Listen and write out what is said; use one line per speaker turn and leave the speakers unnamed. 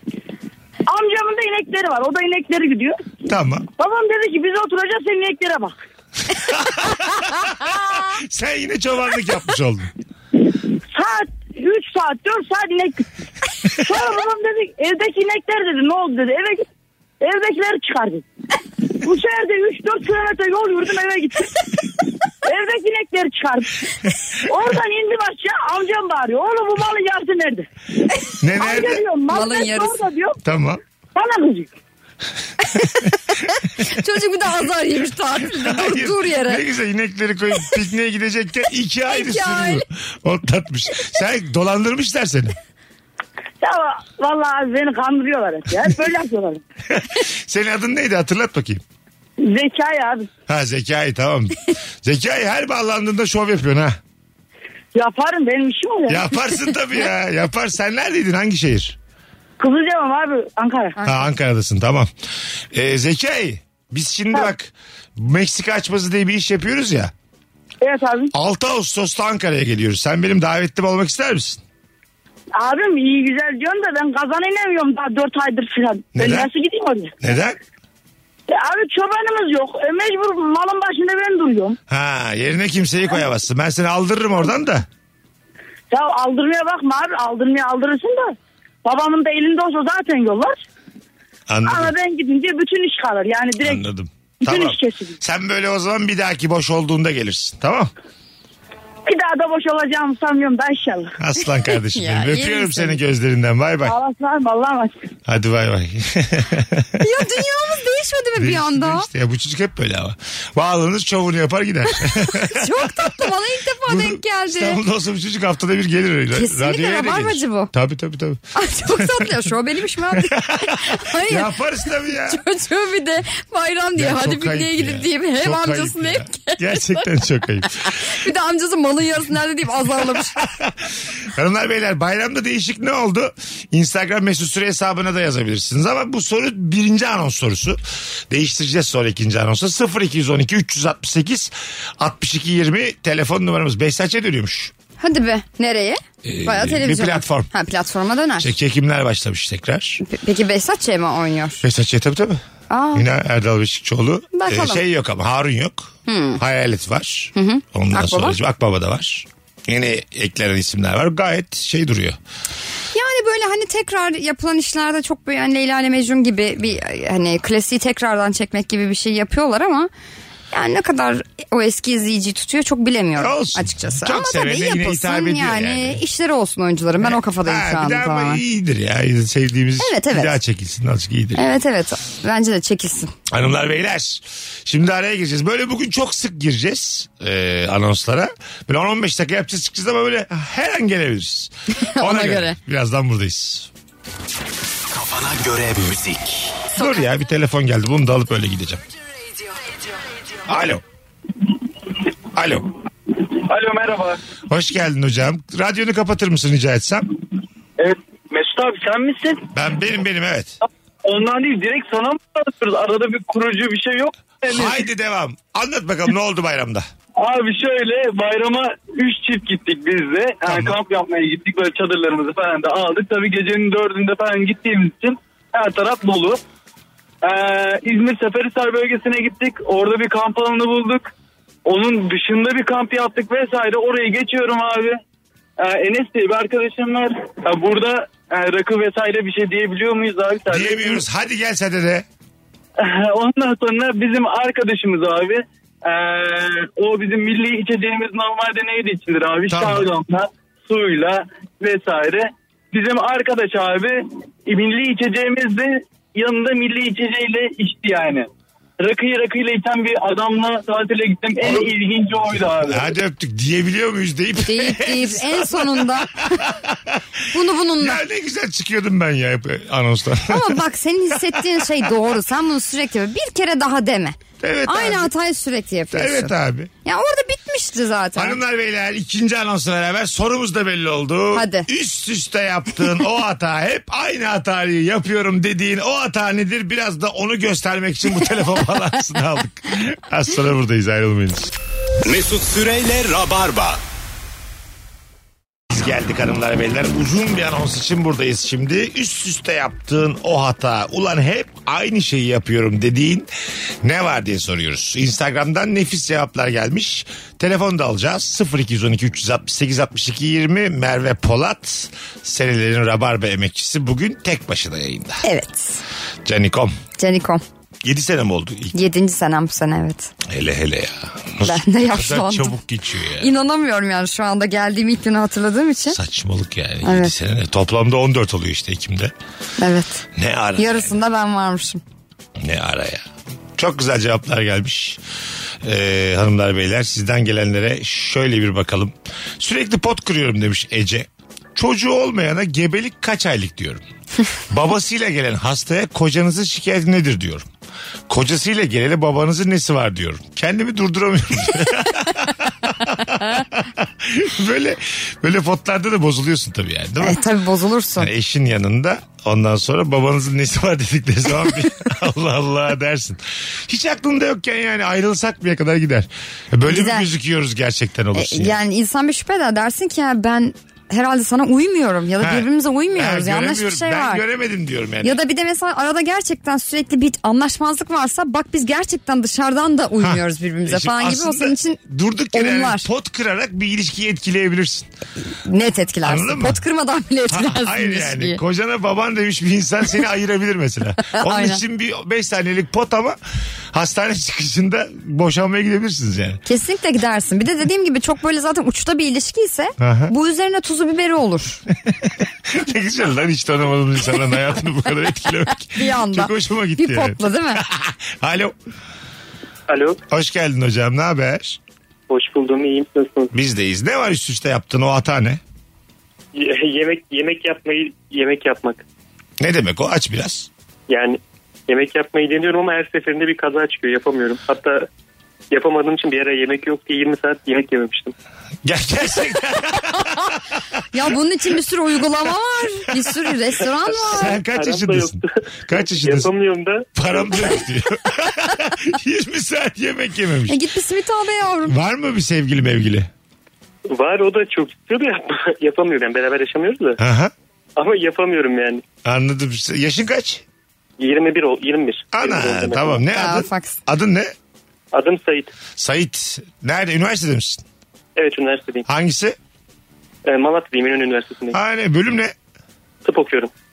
Amcamın da inekleri var. O da inekleri gidiyor.
Tamam.
Babam dedi ki biz oturacağız sen ineklere bak.
Sen yine çobanlık yapmış oldun.
Saat 3 saat 4 saat inek Sonra babam dedi evdeki inekler dedi ne oldu dedi eve git. Evdekileri çıkardı. Bu sefer de 3-4 kilometre yol yürüdüm eve gittim. Evdeki inekleri çıkardı. Oradan indim aşağı amcam bağırıyor. Oğlum bu malın yarısı nerede?
Ne
Amca
nerede?
diyor
Malın
malın
yarısı.
yarısı. orada diyor.
Tamam.
Bana kızıyor.
Çocuk bir de azar yemiş tatilde. Dur,
Hayır,
dur
Ne
yere.
güzel inekleri koyup pikniğe gidecekken iki ayrı
İki
sürü
ayrı.
otlatmış. Sen dolandırmışlar seni.
Ya vallahi beni kandırıyorlar hep ya. Böyle yapıyorlar.
Senin adın neydi hatırlat bakayım.
Zekai abi.
Ha Zekai tamam. Zekai her bağlandığında şov yapıyorsun ha.
Yaparım benim işim o ya.
Yaparsın tabii ya. Yapar. Sen neredeydin? Hangi şehir?
Kızılcamam abi Ankara.
Ha, Ankara'dasın tamam. Ee, Zekai biz şimdi
Ha.
bak Meksika açması diye bir iş yapıyoruz ya.
Evet abi.
6 Ağustos'ta Ankara'ya geliyoruz. Sen benim davetlim olmak ister misin?
Abim iyi güzel diyorsun da ben kazana inemiyorum daha 4 aydır falan. Ben
Neden?
nasıl gideyim oraya?
Neden?
E abi çobanımız yok. E mecbur malın başında ben duruyorum.
Ha yerine kimseyi koyamazsın. Ben seni aldırırım oradan da.
Ya aldırmaya bakma abi. Aldırmaya aldırırsın da. Babamın da elinde olsa zaten yollar. Ama
Anladım.
ben gidince bütün iş kalır. Yani direkt
Anladım.
bütün
Tamam.
iş kesilir.
Sen böyle o zaman bir dahaki boş olduğunda gelirsin. Tamam.
Bir daha da boş olacağımı sanmıyorum da inşallah.
Aslan kardeşim
Ya,
benim.
iyi
Öpüyorum
misin?
seni gözlerinden. Bay bay.
Allah'ım var mı? Allah'ım açık.
Hadi bay bay.
Ya dünyamız değişmedi mi bir
Değişti,
anda?
değişti. Ya bu çocuk hep böyle ama. Bağlanır çovunu yapar gider.
Çok tatlı bana ilk defa denk geldi.
İstanbul'da olsa bu çocuk haftada bir gelir. öyle.
Kesinlikle
Radyoya da
rabarbacı
gelir.
bu.
Tabii tabii tabii.
Ay çok tatlı ya şobeniymiş mi abi? Hayır.
Yaparız tabii ya.
Çocuğu bir de bayram diye
Ya çok
hadi pikniğe
ayıp
gidin
ya.
diye hem
Çok
amcasını
ayıp
hem
ya. Gerçekten çok ayıp.
bir de amcası malın yarısı nerede deyip azarlamış.
Hanımlar beyler bayramda değişik ne oldu? Instagram mesut süre hesabına da yazabilirsiniz. Ama bu soru birinci anons sorusu. Değiştireceğiz sonra ikinci anonsu. 0212 368 62 20 telefon numaramız. Behzatçı'ya dönüyormuş.
hadi be nereye?
Ee,
Bayağı
bir
televizyon.
platform.
Ha platforma döner.
İşte çekimler başlamış tekrar.
Pe- Peki Behzat Ç. mi oynuyor?
Behzatçı'ya tabii tabii.
Aa.
Yine Erdal Beşikçioğlu.
Bakalım. Hmm.
Ee, şey yok ama Harun yok. Hayalet var. Ondan
Akbaba.
sonra Akbaba da var. Yeni eklenen isimler var. Gayet şey duruyor.
Yani böyle hani tekrar yapılan işlerde çok böyle hani Leyla ile Mecnun gibi bir hani klasiği tekrardan çekmek gibi bir şey yapıyorlar ama yani ne kadar o eski izleyiciyi tutuyor çok bilemiyorum
Olsun.
açıkçası.
Çok
ama tabii
sevene yine
yapılsın
hitap ediyor
yani,
yani.
işleri olsun oyuncuların ben o kafadayım
Ha,
şu
bir
anda
daha ama
tamamen.
iyidir ya. Sevdiğimiz
Evet,
bir
evet.
daha çekilsin. Azıcık iyidir.
Evet evet bence de çekilsin.
Hanımlar beyler şimdi araya gireceğiz. Böyle bugün çok sık gireceğiz e, anonslara. Böyle 10-15 dakika yapacağız çıkacağız ama böyle her an gelebiliriz. Ona,
Ona
göre.
göre.
Birazdan buradayız.
Kafana göre müzik.
Dur ya bir telefon geldi bunu da alıp öyle gideceğim. Alo. Alo.
Alo merhaba.
Hoş geldin hocam. Radyonu kapatır mısın rica etsem?
Evet Mesut abi sen misin?
Ben benim benim evet.
Ondan değil direkt sana mı anlatıyoruz? Arada bir kurucu bir şey yok. Yani-
Haydi devam. Anlat bakalım ne oldu bayramda?
Abi şöyle bayrama 3 çift gittik biz de.
Tamam.
Yani kamp yapmaya gittik böyle çadırlarımızı falan da aldık. Tabii gecenin dördünde falan gittiğimiz için her taraf dolu. Ee, İzmir Seferisar bölgesine gittik. Orada bir kamp alanı bulduk. Onun dışında bir kamp yaptık vesaire. Orayı geçiyorum abi. Ee, Enes diye bir arkadaşım var. Ee, burada e, rakı vesaire bir şey diyebiliyor muyuz abi? Serbest miyiz?
Diyemiyoruz. Hadi gel sen de de.
Ondan sonra bizim arkadaşımız abi. eee, o bizim milli içeceğimiz normalde neydi içilir abi?
Tamam.
Şalgamla, suyla vesaire. Bizim arkadaş abi e, milli içeceğimiz de yanında milli içeceğiyle içti yani. Rakıyı rakıyla içen bir adamla tatile gittim. En
Oğlum.
ilginci oydu abi.
Hadi öptük. Diyebiliyor muyuz deyip.
Deyip deyip en sonunda bunu bununla.
Ya ne güzel çıkıyordum ben ya hep anonsta.
Ama bak senin hissettiğin şey doğru. Sen bunu sürekli bir kere daha deme.
Evet
Aynı
abi.
hatayı sürekli yapıyorsun.
Evet abi.
Ya orada bitmişti zaten.
Hanımlar beyler ikinci anonsla beraber sorumuz da belli oldu.
Hadi.
Üst üste yaptığın o hata hep aynı hatayı yapıyorum dediğin o hata nedir? Biraz da onu göstermek için bu telefon balansını aldık. Az sonra buradayız ayrılmayınız.
Mesut Süreyle Rabarba.
Biz geldik hanımlar beyler. Uzun bir anons için buradayız şimdi. Üst üste yaptığın o hata. Ulan hep aynı şeyi yapıyorum dediğin ne var diye soruyoruz. Instagram'dan nefis cevaplar gelmiş. Telefon da alacağız. 0212 368 62 20 Merve Polat. Senelerin Rabarba emekçisi. Bugün tek başına yayında.
Evet.
Canikom.
Canikom.
7 sene mi oldu? ilk?
Yedinci senem bu sene evet.
Hele hele ya.
Ben de
ne kadar
yaşlandım.
Çabuk geçiyor ya.
İnanamıyorum yani şu anda geldiğim ilk günü hatırladığım için.
Saçmalık yani.
Evet.
7 sene. Toplamda 14 oluyor işte Ekim'de.
Evet.
Ne ara.
Yarısında ben varmışım.
Ne ara ya. Çok güzel cevaplar gelmiş. Ee, hanımlar beyler sizden gelenlere şöyle bir bakalım. Sürekli pot kırıyorum demiş Ece. Çocuğu olmayana gebelik kaç aylık diyorum. Babasıyla gelen hastaya kocanızın şikayeti nedir diyorum. Kocasıyla geleli babanızın nesi var diyorum. Kendimi durduramıyorum. böyle böyle fotlarda da bozuluyorsun tabii yani değil mi?
E, tabii bozulursun.
Yani Hani eşin yanında ondan sonra babanızın nesi var dedikleri zaman bir Allah Allah dersin. Hiç aklında yokken yani ayrılsak bile kadar gider. Böyle mi
Gider.
gözüküyoruz gerçekten
E,
olursun. yani.
yani insan bir şüphe eder. Dersin ki ya ben herhalde sana uymuyorum ya da
Ha.
birbirimize uymuyoruz.
Ha,
Yanlış bir
göremiyorum.
şey
ben
var.
göremedim diyorum yani.
Ya da bir de mesela arada gerçekten sürekli bir anlaşmazlık varsa bak biz gerçekten dışarıdan da
Ha.
uymuyoruz birbirimize
E şimdi
falan gibi o
aslında
senin için
durduk yere yani
olumlar.
pot kırarak bir ilişkiyi etkileyebilirsin.
net
Anladın
etkilersin.
mı?
Pot kırmadan bile
Ha,
etkilersin.
Hayır yani
ilişkiyi.
kocana baban demiş bir insan seni ayırabilir mesela. Onun
Aynen.
için bir 5 saniyelik pot ama hastane çıkışında boşanmaya gidebilirsiniz yani.
Kesinlikle gidersin. Bir de dediğim gibi çok böyle zaten uçta bir ilişki ise
Aha.
bu üzerine tuzu biberi olur.
Ne güzel lan hiç tanımadığım insanların hayatını bu kadar etkilemek.
Bir anda.
Çok hoşuma gitti
bir
yani.
potla değil mi?
Alo.
Alo.
Hoş geldin hocam ne haber?
Hoş buldum. İyiyim. Nasılsınız?
Bizdeyiz. Ne var üst üste yaptın o hata ne?
Ye- yemek yemek yapmayı yemek yapmak.
Ne demek o aç biraz.
Yani yemek yapmayı deniyorum ama her seferinde bir kaza çıkıyor. Yapamıyorum. Hatta yapamadığım için bir ara yemek yok diye 20 saat yemek yememiştim.
Ger- Gerçekten
ya bunun için bir sürü uygulama var. Bir sürü restoran var.
sen kaç
Param da
yaşındasın?
yoktu.
Kaç yaşındasın?
Yapamıyorum da.
Param da yok diyor. 20 saat yemek yememiş.
E git bir simit al be yavrum.
Var mı bir sevgili mevgili?
Var o da çok istiyor da yap- yapamıyorum. Yani beraber yaşamıyoruz da.
Aha.
Ama yapamıyorum yani.
Anladım. Yaşın kaç?
21 ol 21. 21
Ana
olacağım.
tamam ne
Daha
adın?
faksın.
Adın ne?
Adım Sait.
Sait. Nerede? Üniversitede misin?
Evet üniversitedeyim.
Hangisi?
Ee, Malatya'dayım İnönü Üniversitesi'ndeyim.
Ha ne? Bölüm ne?
Tıp okuyorum.